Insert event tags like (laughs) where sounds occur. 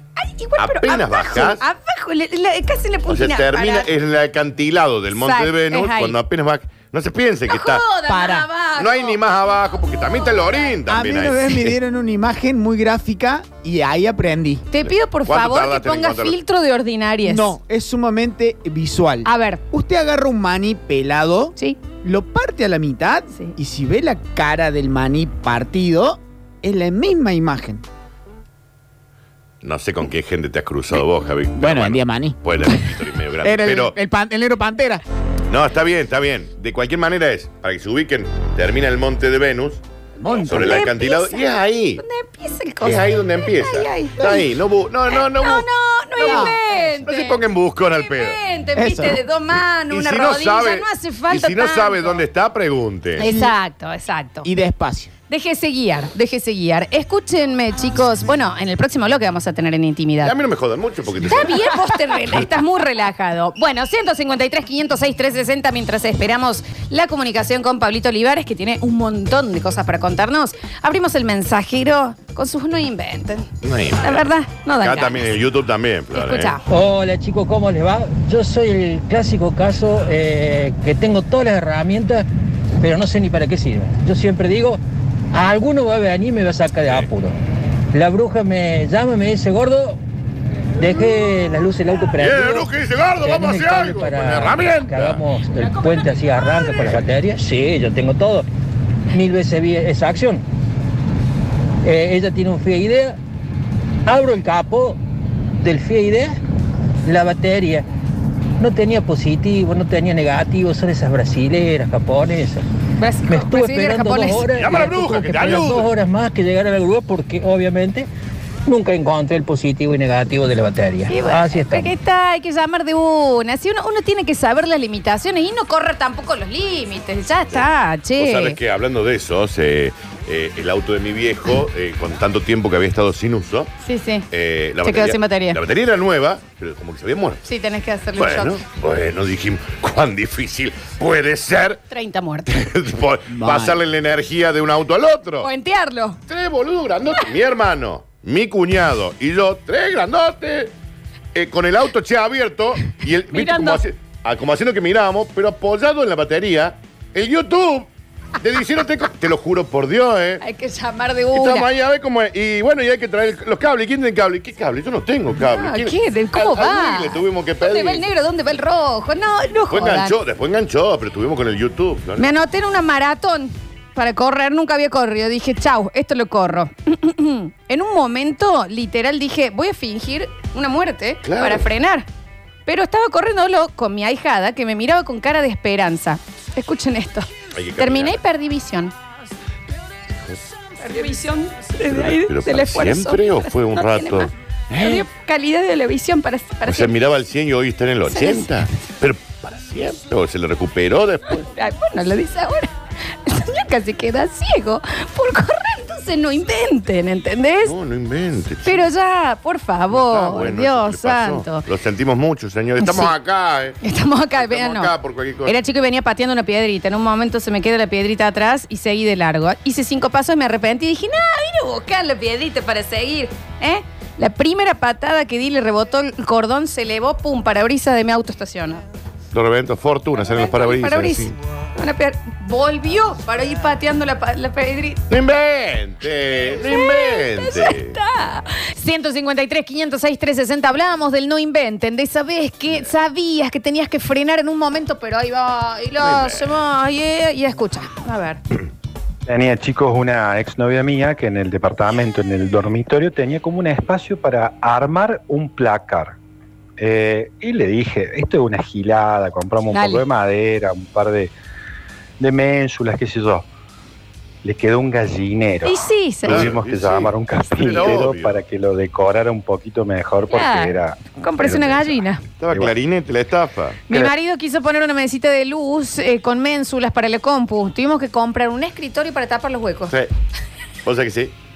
Ay, igual, pero apenas abajo, bajás. abajo, le- le- casi le O sea, termina eh, en el acantilado del monte Exacto, de Venus. es ahí. Cuando apenas baja. No se piense que está. Para. No hay ni más abajo, porque también está el orín. A mí También una hay. vez me (laughs) dieron una imagen muy gráfica y ahí aprendí. Te pido por ¿Cuánto favor que tardaste en pongas encontrarlo? filtro de ordinarias. No, es sumamente visual. A ver, Usted agarra un maní pelado, sí. lo parte a la mitad Sí. y si ve la cara del maní partido, es la misma imagen. No sé con qué gente te has cruzado vos, Javi. Pero Bueno, el día maní. Puede ser un clítoris medio (laughs) grande. pero, pan- el negro pantera. no, está bien, está bien. De cualquier manera es, para que se ubiquen, termina el monte de Venus sobre el ¿Dónde acantilado. empieza? Y es ahí. ¿Dónde empieza el coso? Es ahí donde empieza. Ay, ay. Está ahí. No, bu- no, No, no, no. no, bu- no, No. inventen. No se pongan buscón al pedo. Inventen, Eso. viste, de dos manos, Y una si no rodilla, no, sabe, hace falta y si no tanto. sabe dónde está, pregunte. Exacto, exacto. Y despacio. Déjese guiar, déjese guiar. Escúchenme, chicos. Bueno, en el próximo bloque vamos a tener en intimidad. A mí no me jodan mucho porque te Está bien, vos te rela- estás muy relajado. Bueno, 153, 506, 360, mientras esperamos la comunicación con Pablito Olivares, que tiene un montón de cosas para contarnos. Abrimos el mensajero con sus no inventen. No hay La verdad, no dan Acá ganas. también en YouTube también, Flor, Escucha. ¿eh? Hola chicos, ¿cómo les va? Yo soy el clásico caso eh, que tengo todas las herramientas, pero no sé ni para qué sirven. Yo siempre digo, a alguno va a venir y me va a sacar de apuro. La bruja me llama y me dice, gordo, dejé las luces del auto Bien, prendido. Bruno, ¿qué dice Gardo? Vamos a ¿Tenés hacer cable algo. Con herramienta. Que hagamos el puente así arranca con las baterías. Sí, yo tengo todo. Mil veces vi esa acción. Eh, ella tiene un fea idea. Abro el capo del fea idea la batería. No tenía positivo, no tenía negativo, son esas brasileras, japonesas. eh. Brasil, Me estuve brasileña, esperando japonesa. dos horas. Llama a la y después bruja, que tuve que te esperar ayude. dos horas más que llegara la grúa porque obviamente nunca encontré el positivo y negativo de la batería. Sí, bueno, Así Ah, está. pero que está, hay que llamar de una. Si uno, uno tiene que saber las limitaciones y no correr tampoco los límites. Ya está, Vos sabés che. que hablando de eso, se- eh, el auto de mi viejo, eh, con tanto tiempo que había estado sin uso, Sí, sí. eh, la Se quedó sin batería. La batería era nueva, pero como que se había muerto. Sí, tenés que hacerle un Bueno, shot. bueno, dijimos, cuán difícil puede ser (laughs) 30 muertes. po- pasarle la energía de un auto al otro. Puentearlo. Tres boludos grandotes. mi hermano, mi cuñado y yo, tres grandotes, eh, con el auto che abierto y el, ¿viste Mirando. como, hace- ah, como haciendo que miramos, pero apoyado en la batería, el YouTube. Te diciendo, te, co- te lo juro por Dios, ¿eh? Hay que llamar de Y Estamos una. ahí a ver cómo es. Y bueno, y hay que traer el- los cables. ¿Y ¿Quién tiene cable? ¿Qué cable? Yo no tengo cable. Ah, ¿Quién- ¿qué? ¿De- ¿Cómo Al- al va? Wigle tuvimos que ¿Dónde va el pedir. negro? ¿Dónde va el rojo? No, no Después jodan. enganchó, después enganchó, pero estuvimos con el YouTube. ¿no? Me anoté en una maratón para correr, nunca había corrido. Dije, chau, esto lo corro. (clears throat) en un momento, literal, dije, voy a fingir una muerte Claro. para frenar. Pero estaba corriéndolo con mi ahijada que me miraba con cara de esperanza. Escuchen esto. Hay que caminar. Terminé y perdí visión. Perdí visión desde Pero- ahí, pero del para esfuerzo. siempre o fue (laughs) un No tiene rato? ¿Eh? más. Perdí calidad de la visión para, para O sea, siempre. miraba al 100 y hoy está en el 80. Pero para siempre, o se lo recuperó después. Ay, bueno, lo dice ahora. El señor casi queda ciego por correr, entonces no inventen, ¿entendés? No, no inventes. Pero ya, por favor, Está bueno eso que Dios le pasó. santo. Lo sentimos mucho, señor. Estamos Sí. acá, ¿eh? Estamos acá, vean, no. acá por cualquier cosa. Era chico y venía pateando una piedrita. En un momento se me queda la piedrita atrás y seguí de largo. Hice cinco pasos, me arrepentí y dije, no, vine a buscar la piedrita para seguir. ¿Eh? La primera patada que di le rebotó el cordón, se elevó, pum, parabrisas de mi auto estacionado. Lo reventó Fortuna, salen los parabrisas. Parabrisas. sí. Una pier- Volvió para ir pateando la, pa- la piedrita. No invente, no Ya invente. está. 153, 506, 360. Hablábamos del no inventen, de esa vez que sabías que tenías que frenar en un momento, pero ahí va, y lo hacemos, y, eh, y escucha. A ver. Tenía chicos una exnovia mía que en el departamento, en el dormitorio, tenía como un espacio para armar un placar. Eh, y le dije, esto es una gilada, compramos un Dale. poco de madera, un par de, de ménsulas, qué sé yo. Le quedó un gallinero. Y sí, se Claro, Tuvimos y que sí. llamar a un Era carpintero obvio. para que lo decorara un poquito mejor porque Claro. era... compres era una un desastre. gallina. Estaba clarinete la estafa. Mi Claro. marido quiso poner una mesita de luz eh, con ménsulas para la compu. Tuvimos que comprar un escritorio para tapar los huecos. Sí. Vos sabés que sí.